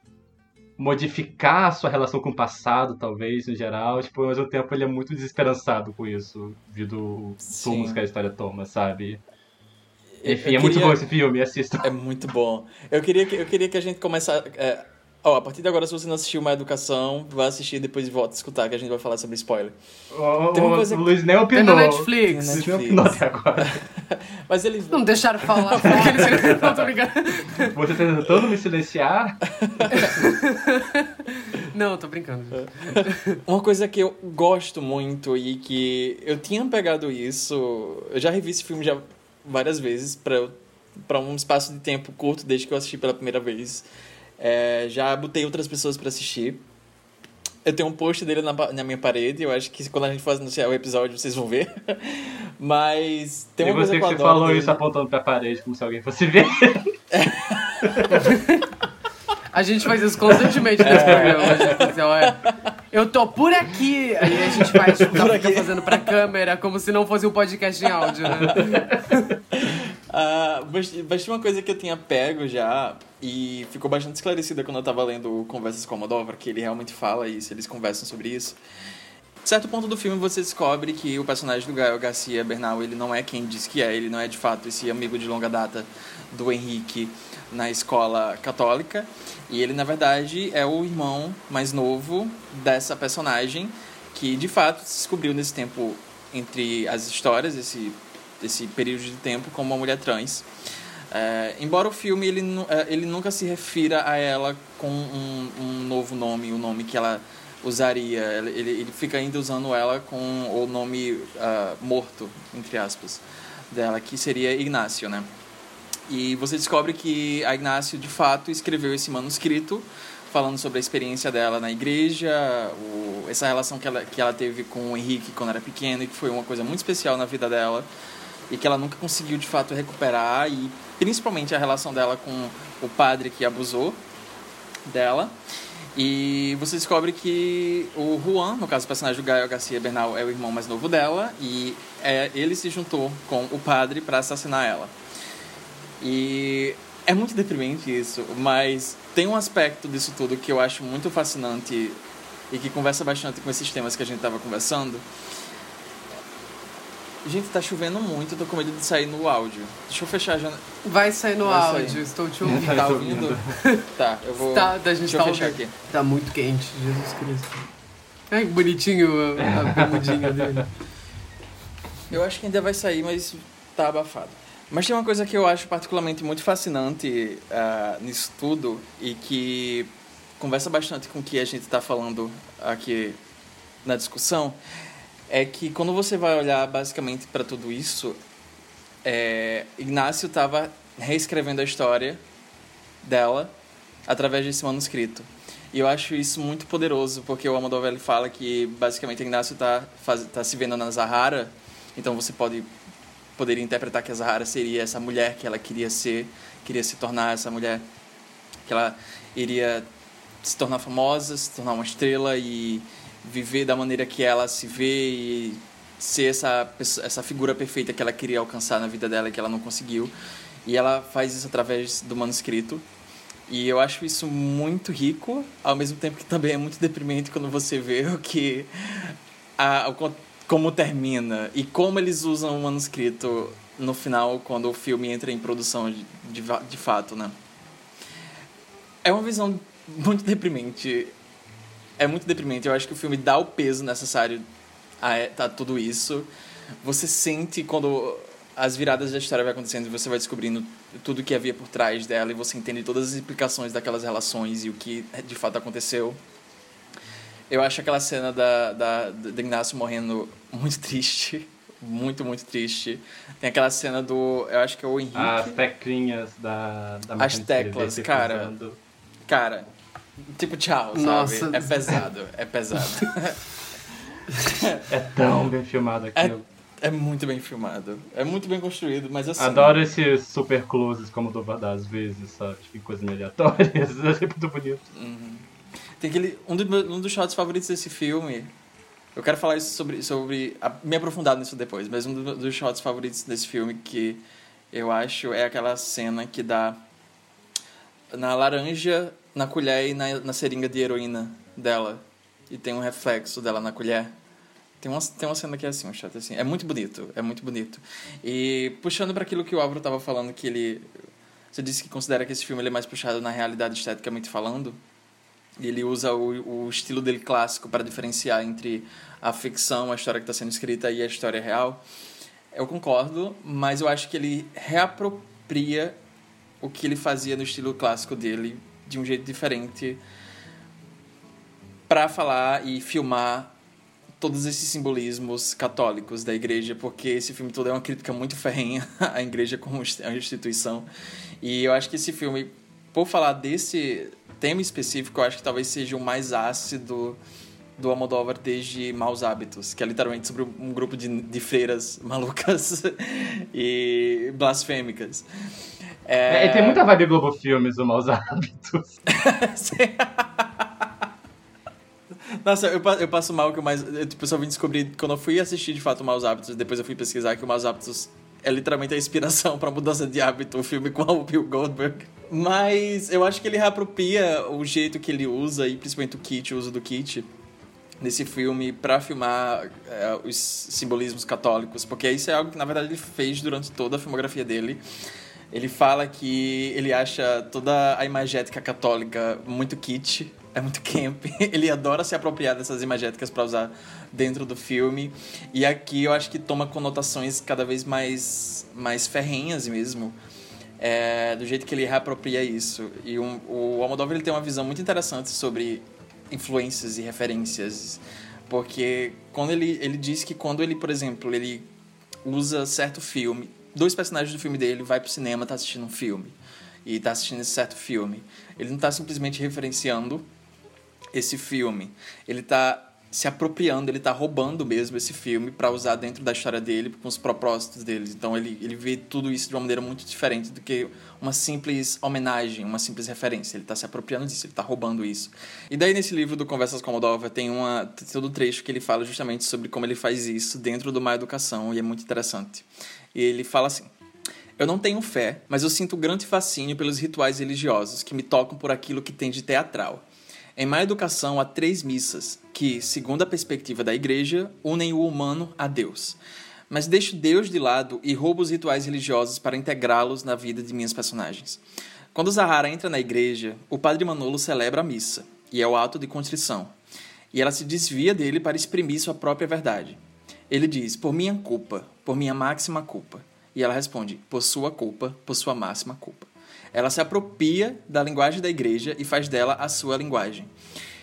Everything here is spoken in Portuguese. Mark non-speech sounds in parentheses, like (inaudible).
modificar a sua relação com o passado, talvez, em geral. Tipo, ao mesmo tempo ele é muito desesperançado com isso, devido os rumos que a história toma, sabe? Enfim, Eu é muito queria- bom esse filme, assista. É muito bom. Eu queria que, eu queria que a gente começasse. É, ó, a partir de agora, se você não assistiu Uma Educação, vai assistir e depois volta a escutar, que a gente vai falar sobre spoiler. O, Tem uma coisa o Luiz nem Tem opinou. na Netflix. Tem na Luiz nem Netflix. opinou até agora. (laughs) Mas ele. Não deixaram falar. (laughs) porque eles- Não, tô brincando. Você tá tentando me silenciar? (laughs) Não, tô brincando. Uma coisa que eu gosto muito e que eu tinha pegado isso. Eu já revi esse filme já várias vezes pra, pra um espaço de tempo curto desde que eu assisti pela primeira vez. É, já botei outras pessoas pra assistir. Eu tenho um post dele na, na minha parede. Eu acho que quando a gente for anunciar o episódio vocês vão ver. (laughs) Mas tem e uma coisa você que eu você falou dele. isso apontando pra parede, como se alguém fosse ver. (laughs) A gente faz isso constantemente nesse programa. A gente assim, olha, eu tô por aqui. Aí a gente faz, tipo, fica fazendo pra câmera, como se não fosse um podcast em áudio, né? (laughs) Ah, mas, mas tinha uma coisa que eu tinha pego já e ficou bastante esclarecida quando eu tava lendo Conversas com a Moldova, que ele realmente fala isso, eles conversam sobre isso. Certo ponto do filme você descobre que o personagem do Gael Garcia Bernal, ele não é quem diz que é, ele não é de fato esse amigo de longa data do Henrique na escola católica, e ele na verdade é o irmão mais novo dessa personagem que de fato se descobriu nesse tempo entre as histórias, esse esse período de tempo como uma mulher trans. É, embora o filme ele, é, ele nunca se refira a ela com um, um novo nome, o nome que ela usaria. Ele, ele fica ainda usando ela com o nome ah, morto, entre aspas, dela, que seria Ignácio, né? E você descobre que a Ignácio, de fato, escreveu esse manuscrito falando sobre a experiência dela na igreja, o, essa relação que ela, que ela teve com o Henrique quando era pequena, e que foi uma coisa muito especial na vida dela, e que ela nunca conseguiu, de fato, recuperar, e principalmente a relação dela com o padre que abusou dela. E você descobre que o Juan, no caso o personagem do Gael Garcia Bernal, é o irmão mais novo dela, e é, ele se juntou com o padre para assassinar ela. E é muito deprimente isso, mas tem um aspecto disso tudo que eu acho muito fascinante e que conversa bastante com esses temas que a gente estava conversando. Gente, tá chovendo muito, tô com medo de sair no áudio. Deixa eu fechar a janela. Vai sair no Vai sair. áudio, estou te ouvindo. (laughs) Tá ouvindo? Tá, eu vou. Tá, a gente Deixa tá eu fechar ouvindo. aqui. Tá muito quente, Jesus Cristo. Ai, que bonitinho a, a bermudinha (laughs) dele. Eu acho que ainda vai sair, mas tá abafado. Mas tem uma coisa que eu acho particularmente muito fascinante ah, nisso tudo e que conversa bastante com o que a gente está falando aqui na discussão, é que quando você vai olhar basicamente para tudo isso, é, Ignácio estava reescrevendo a história dela através desse manuscrito. E eu acho isso muito poderoso, porque o Almodovar ele fala que basicamente Ignácio está tá se vendo na Zahara, então você pode poderia interpretar que a Zahara seria essa mulher que ela queria ser, queria se tornar essa mulher que ela iria se tornar famosa, se tornar uma estrela e viver da maneira que ela se vê e ser essa essa figura perfeita que ela queria alcançar na vida dela e que ela não conseguiu. E ela faz isso através do manuscrito. E eu acho isso muito rico, ao mesmo tempo que também é muito deprimente quando você vê o que a, o como termina e como eles usam o manuscrito no final quando o filme entra em produção de, de, de fato, né? É uma visão muito deprimente. É muito deprimente. Eu acho que o filme dá o peso necessário a, a tudo isso. Você sente quando as viradas da história vai acontecendo e você vai descobrindo tudo que havia por trás dela e você entende todas as implicações daquelas relações e o que de fato aconteceu. Eu acho aquela cena da, da, da Ignacio morrendo (laughs) muito triste. Muito, muito triste. Tem aquela cena do. Eu acho que é o Henrique. As teclinhas da, da As teclas, cara. Cara, tipo, tchau, Nossa. sabe? É pesado, é pesado. É tão bem filmado aquilo. é muito bem filmado. É muito bem construído, mas assim. Adoro esses super closes como o do às vezes, sabe? Tipo, coisas aleatórias. É (laughs) sempre muito bonito. Uhum. Tem aquele. Um, do, um dos shots favoritos desse filme. Eu quero falar isso sobre. sobre a- me aprofundar nisso depois, mas um do- dos shots favoritos desse filme que eu acho é aquela cena que dá na laranja, na colher e na, na seringa de heroína dela. E tem um reflexo dela na colher. Tem uma, tem uma cena que é assim, um assim. É muito bonito, é muito bonito. E puxando para aquilo que o Álvaro tava falando, que ele. Você disse que considera que esse filme é mais puxado na realidade esteticamente falando. E ele usa o, o estilo dele clássico para diferenciar entre a ficção, a história que está sendo escrita e a história real. Eu concordo, mas eu acho que ele reapropria o que ele fazia no estilo clássico dele de um jeito diferente para falar e filmar todos esses simbolismos católicos da igreja, porque esse filme todo é uma crítica muito ferrenha (laughs) à igreja como instituição. E eu acho que esse filme, por falar desse tema específico, eu acho que talvez seja o mais ácido do Almodóvar desde Maus Hábitos, que é literalmente sobre um grupo de, de freiras (laughs) malucas e blasfêmicas. É, e tem muita vibe Globo Filmes, o Maus Hábitos. (laughs) Nossa, eu, eu passo mal que o mais. Eu, tipo, só vim descobrir quando eu fui assistir de fato o Maus Hábitos, depois eu fui pesquisar que o Maus Hábitos é literalmente a inspiração pra mudança de hábito, o filme (laughs) com o Bill Goldberg. Mas eu acho que ele reapropria o jeito que ele usa, e principalmente o kit, o uso do kit, nesse filme pra filmar é, os simbolismos católicos, porque isso é algo que na verdade ele fez durante toda a filmografia dele. Ele fala que ele acha toda a imagética católica muito kitsch, é muito camp. (laughs) Ele adora se apropriar dessas imagéticas para usar dentro do filme. E aqui eu acho que toma conotações cada vez mais, mais ferrenhas mesmo. é, do jeito que ele reapropria isso. E um, o Almodóvar ele tem uma visão muito interessante sobre influências e referências. Porque quando ele, ele diz que quando ele, por exemplo, ele usa certo filme, dois personagens do filme dele vai pro cinema, tá assistindo um filme e tá assistindo esse certo filme. Ele não tá simplesmente referenciando esse filme. Ele tá se apropriando, ele tá roubando mesmo esse filme para usar dentro da história dele, com os propósitos dele. Então ele, ele vê tudo isso de uma maneira muito diferente do que uma simples homenagem, uma simples referência. Ele tá se apropriando disso, ele tá roubando isso. E daí nesse livro do Conversas com Moldova tem uma todo trecho que ele fala justamente sobre como ele faz isso dentro de uma educação e é muito interessante. E ele fala assim: eu não tenho fé, mas eu sinto grande fascínio pelos rituais religiosos que me tocam por aquilo que tem de teatral. Em má educação há três missas que, segundo a perspectiva da igreja, unem o humano a Deus. Mas deixo Deus de lado e roubo os rituais religiosos para integrá-los na vida de minhas personagens. Quando Zahara entra na igreja, o padre Manolo celebra a missa, e é o ato de contrição. E ela se desvia dele para exprimir sua própria verdade. Ele diz: Por minha culpa, por minha máxima culpa. E ela responde: Por sua culpa, por sua máxima culpa. Ela se apropria da linguagem da igreja e faz dela a sua linguagem.